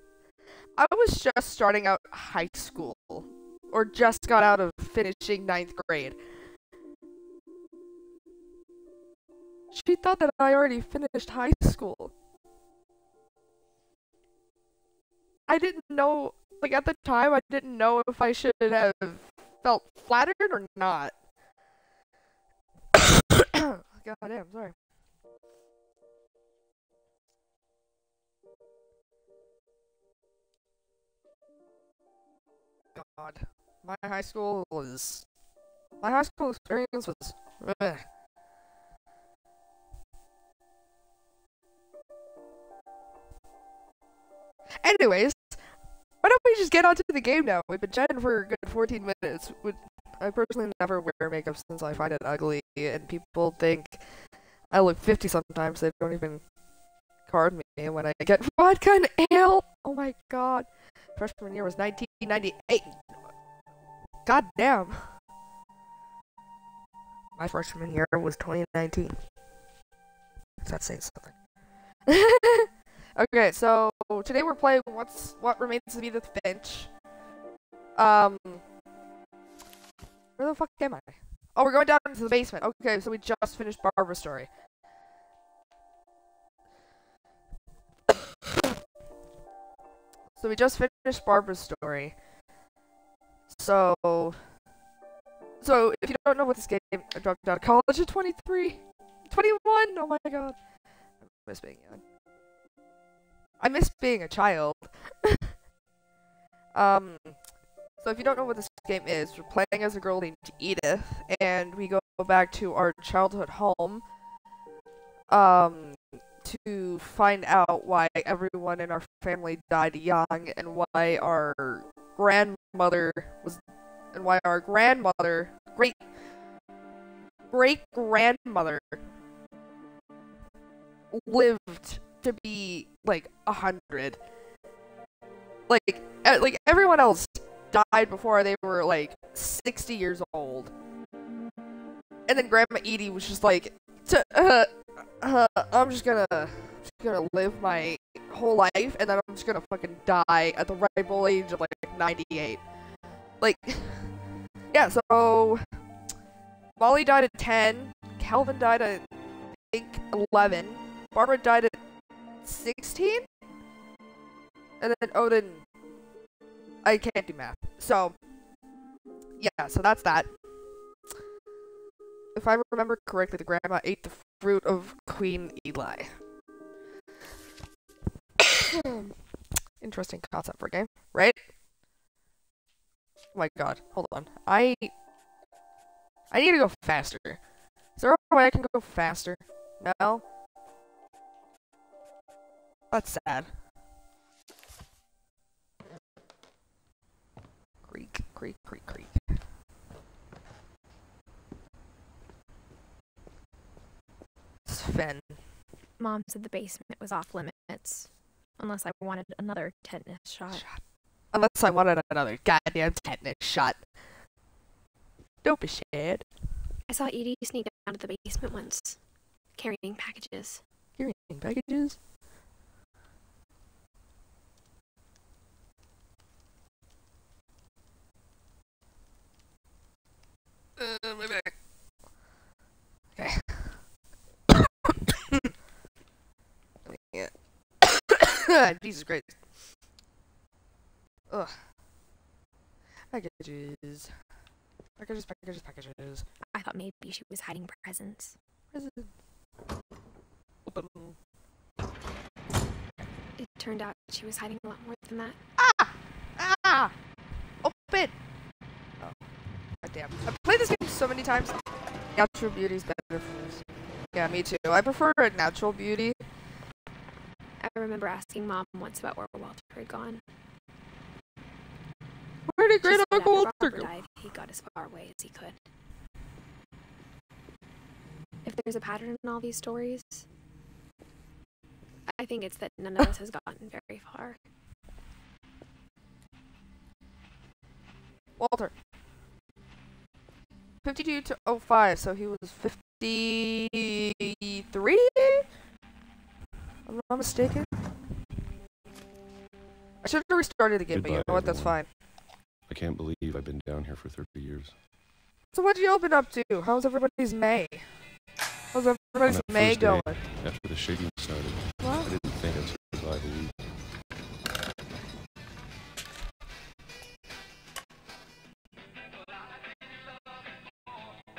I was just starting out high school. Or just got out of finishing ninth grade. She thought that I already finished high school. I didn't know, like at the time, I didn't know if I should have felt flattered or not. God damn, sorry. God. My high school was... My high school experience was... Anyways, why don't we just get onto the game now? We've been chatting for a good 14 minutes. I personally never wear makeup since I find it ugly, and people think I look 50 sometimes. They don't even card me when I get vodka and ale. Oh my god. Freshman year was 1998. God damn. My freshman year was 2019. Is that saying something? Okay, so today we're playing what's what remains to be the Finch. Um, where the fuck am I? Oh, we're going down into the basement. Okay, so we just finished Barbara's story. so we just finished Barbara's story. So, so if you don't know what this game, I dropped out of college at 23, 21. Oh my god, I miss being young. I miss being a child. um, so if you don't know what this game is, we're playing as a girl named Edith, and we go back to our childhood home, um, to find out why everyone in our family died young, and why our grandmother was, and why our grandmother, great, great grandmother, lived to be like a hundred. Like, like everyone else died before they were like 60 years old. And then Grandma Edie was just like, uh, uh, I'm just gonna, just gonna live my whole life, and then I'm just gonna fucking die at the ripe old age of like 98. Like, yeah. So Molly died at 10. Calvin died at I think 11. Barbara died at 16? And then, Odin. I can't do math. So, yeah, so that's that. If I remember correctly, the grandma ate the fruit of Queen Eli. Interesting concept for a game, right? Oh my god, hold on. I... I need to go faster. Is there a way I can go faster? No? That's sad. Creek, creek, creek, creek. Sven. Mom said the basement was off limits. Unless I wanted another tetanus shot. Shot. Unless I wanted another goddamn tetanus shot. Don't be scared. I saw Edie sneak down to the basement once, carrying packages. Carrying packages. Uh, my back. Okay. yeah. Jesus Christ. Ugh. Packages. Packages, packages, packages. I thought maybe she was hiding presents. Present. Open. It turned out she was hiding a lot more than that. Ah! Ah! Open! Oh. God damn. I've played this game so many times. Natural beauty's better for this. Yeah, me too. I prefer a natural beauty. I remember asking Mom once about where Walter had gone. Where did Great Uncle Walter go? died, he got as far away as he could. If there's a pattern in all these stories, I think it's that none of us has gotten very far. Walter. 52 to 05, so he was 53? I'm not mistaken. I should have restarted the game, but you know what? That's fine. I can't believe I've been down here for 30 years. So what'd you open up to? How's everybody's May? How's everybody's May going? After the shaking started, Well, I didn't think I'd survive a week.